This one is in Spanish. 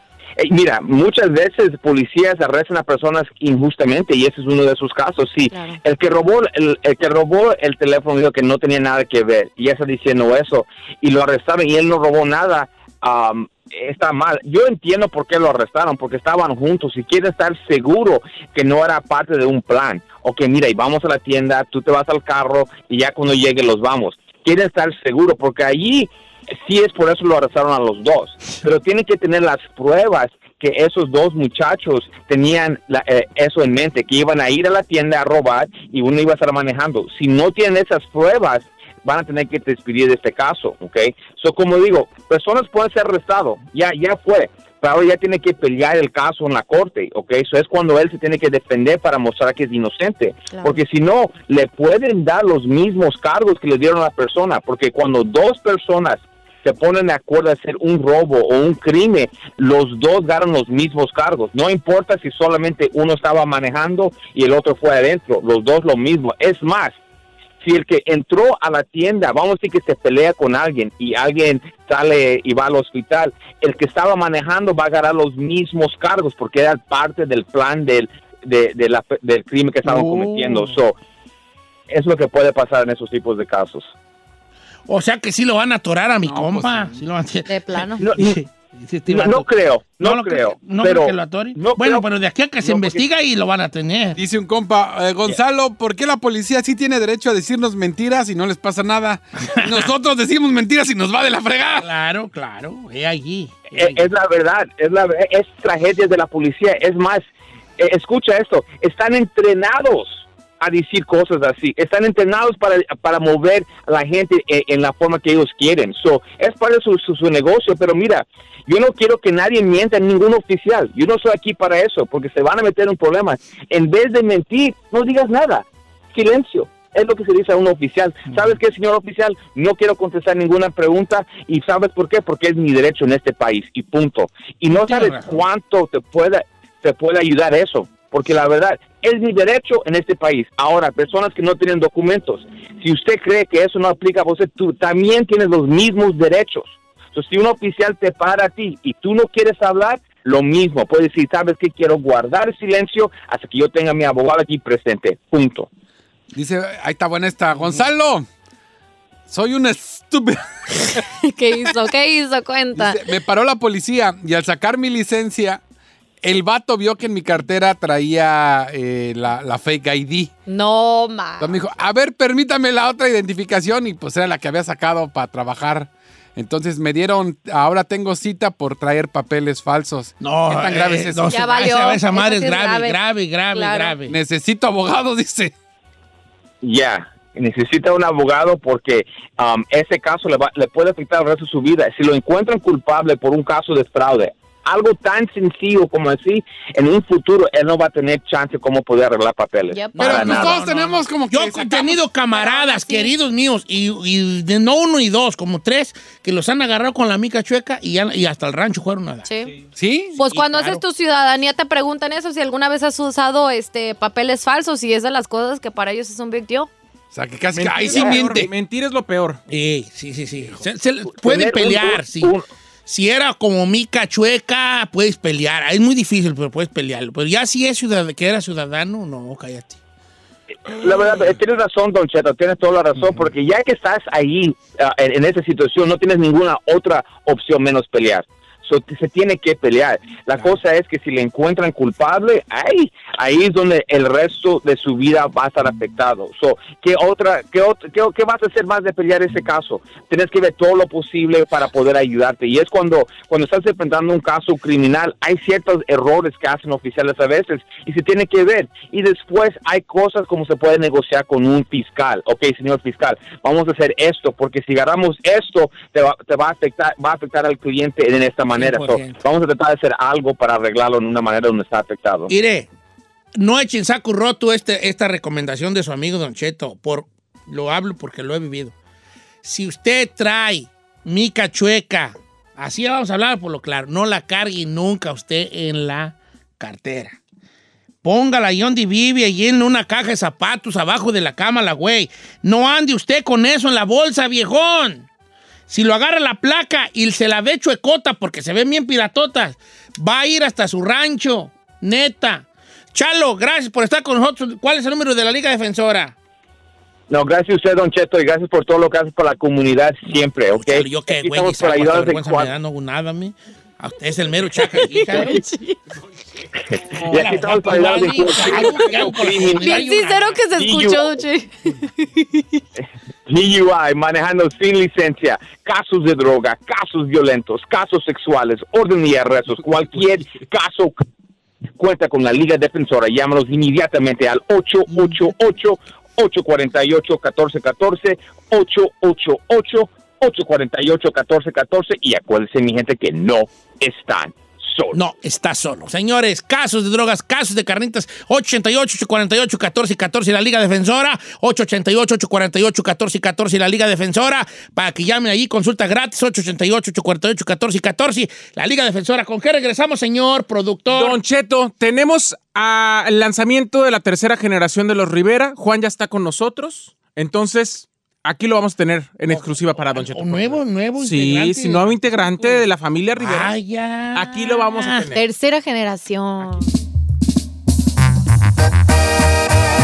eh, mira, muchas veces policías arrestan a personas injustamente y ese es uno de sus casos. Sí, el que robó el, el que robó el teléfono dijo que no tenía nada que ver y ya está diciendo eso y lo arrestaron y él no robó nada. Am, está mal. Yo entiendo por qué lo arrestaron, porque estaban juntos y quiere estar seguro que no era parte de un plan. Ok, mira, y vamos a la tienda, tú te vas al carro y ya cuando llegue los vamos. Quiere estar seguro, porque allí sí es por eso lo arrestaron a los dos. Pero tienen que tener las pruebas que esos dos muchachos tenían la- eh, eso en mente, que iban a ir a la tienda a robar y uno iba a estar manejando. Si no tienen esas pruebas, van a tener que despedir de este caso, ¿ok? So, como digo, personas pueden ser arrestados, ya, ya fue, pero ahora ya tiene que pelear el caso en la corte, ¿ok? Eso es cuando él se tiene que defender para mostrar que es inocente, Claro. porque si no, le pueden dar los mismos cargos que le dieron a la persona, porque cuando dos personas se ponen de acuerdo a hacer un robo o un crimen, los dos ganan los mismos cargos. No importa si solamente uno estaba manejando y el otro fue adentro, los dos lo mismo. Es más, si el que entró a la tienda, vamos a decir que se pelea con alguien y alguien sale y va al hospital, el que estaba manejando va a ganar los mismos cargos porque era parte del plan del, de, de la- del crimen que estaban Oh. cometiendo. So, es lo que puede pasar en esos tipos de casos. O sea que sí lo van a atorar a mi compa. Sí lo van a- De plano. No, no, van a- no creo, no, lo creo. No pero creo que lo atoren. bueno, pero de aquí a que se investiga y lo van a tener. Dice un compa, eh, Gonzalo, ¿por qué la policía sí tiene derecho a decirnos mentiras y no les pasa nada? Nosotros decimos mentiras y nos va de la fregada. Claro, claro, es allí. Es, es la verdad, es la es tragedia de la policía. Es más, eh, escucha esto, están entrenados a decir cosas así. Están entrenados para, para mover a la gente en, en la forma que ellos quieren. So, es para su, su, su negocio, pero mira, yo no quiero que nadie mienta, ningún oficial. Yo no soy aquí para eso, porque se van a meter en problemas. En vez de mentir, no digas nada. Silencio. Es lo que se dice a un oficial. ¿Sabes qué, señor oficial? No quiero contestar ninguna pregunta. ¿Y sabes por qué? Porque es mi derecho en este país. Y punto. Y no sabes cuánto te puede, te puede ayudar eso. Porque la verdad, es mi derecho en este país. Ahora, personas que no tienen documentos, si usted cree que eso no aplica a usted, tú también tienes los mismos derechos. Entonces, si un oficial te para a ti y tú no quieres hablar, lo mismo. Puedes decir, ¿sabes qué? Quiero guardar silencio hasta que yo tenga a mi abogado aquí presente. Punto. Dice, ahí está buena esta. Gonzalo, soy un estúpido. ¿Qué hizo? ¿Qué hizo? Cuenta. Dice, me paró la policía y al sacar mi licencia, el vato vio que en mi cartera traía eh, la, la fake ID. No, ma. Entonces me dijo, a ver, permítame la otra identificación y pues era la que había sacado para trabajar. Entonces me dieron, ahora tengo cita por traer papeles falsos. No, ¿Qué tan grave eh, es eso? no, Ya valió. Esa, esa madre Eso es sí es grave, grave. grave, grave, Claro. grave. Necesito abogado, dice. Ya, necesita un abogado porque um, ese caso le, va- le puede afectar el resto de su vida. Si lo encuentran culpable por un caso de fraude, algo tan sencillo como así, en un futuro él no va a tener chance como poder arreglar papeles. Yep. Pero pues nada. todos tenemos como que Yo he tenido camaradas, Sí. queridos míos, y, y de no uno y dos, como tres, que los han agarrado con la mica chueca y, ya- y hasta el rancho fueron a dar. Sí. ¿Sí? Pues Sí, cuando claro. haces tu ciudadanía te preguntan eso, si alguna vez has usado este papeles falsos y es de las cosas que para ellos es un big deal. O sea, que casi... Mentir Ahí sí miente. Mentir es lo peor. Sí, sí, sí, sí. Se- se- pueden Tener un- pelear, un- sí. un- Si era como mica chueca, puedes pelear. Es muy difícil, pero puedes pelearlo. Pero ya si es ciudad que era ciudadano, no, cállate. La verdad, eh, tienes razón, Don Cheto, tienes toda la razón, porque ya que estás ahí ah, en, en esa situación, no tienes ninguna otra opción menos pelear. So, se tiene que pelear. La cosa es que si le encuentran culpable, ahí, ahí es donde el resto de su vida va a estar afectado. So, ¿qué, otra, qué, qué, qué vas a hacer más de pelear ese caso? Tienes que ver todo lo posible para poder ayudarte. Y es cuando, cuando estás enfrentando un caso criminal, hay ciertos errores que hacen oficiales a veces y se tiene que ver. Y después hay cosas como se puede negociar con un fiscal. Ok, señor fiscal, vamos a hacer esto, porque si agarramos esto, te va, te va a afectar, va a afectar al cliente en esta manera. So, 100%. vamos a tratar de hacer algo para arreglarlo en una manera donde está afectado. Mire, no echen saco roto este, esta recomendación de su amigo Don Cheto. Por, lo hablo porque lo he vivido. Si usted trae mica chueca, así vamos a hablar por lo claro, no la cargue nunca usted en la cartera. Póngala ahí donde vive, ahí en una caja de zapatos abajo de la cama, la güey. No ande usted con eso en la bolsa, viejón. Si lo agarra la placa y se la ve chuecota porque se ven bien piratotas, va a ir hasta su rancho, neta. Chalo, gracias por estar con nosotros. ¿Cuál es el número de la Liga Defensora? No, gracias a usted, Don Cheto, y gracias por todo lo que haces por la comunidad siempre, ¿ok? Chalo, yo qué, güey, para no nada, me. A usted es el mero chaca aquí. Y aquí estamos criminal. Bien sincero que se escuchó, Duche. DUI, manejando sin licencia, casos de droga, casos violentos, casos sexuales, orden y arrestos, cualquier caso cuenta con la Liga Defensora. Llámanos inmediatamente al 888-848-1414, 888-848-1414 y acuérdense, mi gente, que no están solos. No, está solo. Señores, casos de drogas, casos de carnitas, 888-848-1414 la Liga Defensora, 888-848-1414 la Liga Defensora, para que llamen allí, consulta gratis, 888-848-1414 la Liga Defensora. ¿Con qué regresamos, señor productor? Don Cheto, tenemos el lanzamiento de la tercera generación de los Rivera. Juan ya está con nosotros. Entonces, aquí lo vamos a tener en exclusiva para Don Cheto. Un nuevo, nuevo Sí, integrante. si nuevo integrante de la familia Rivera. Vaya. Aquí lo vamos a tener. Tercera generación.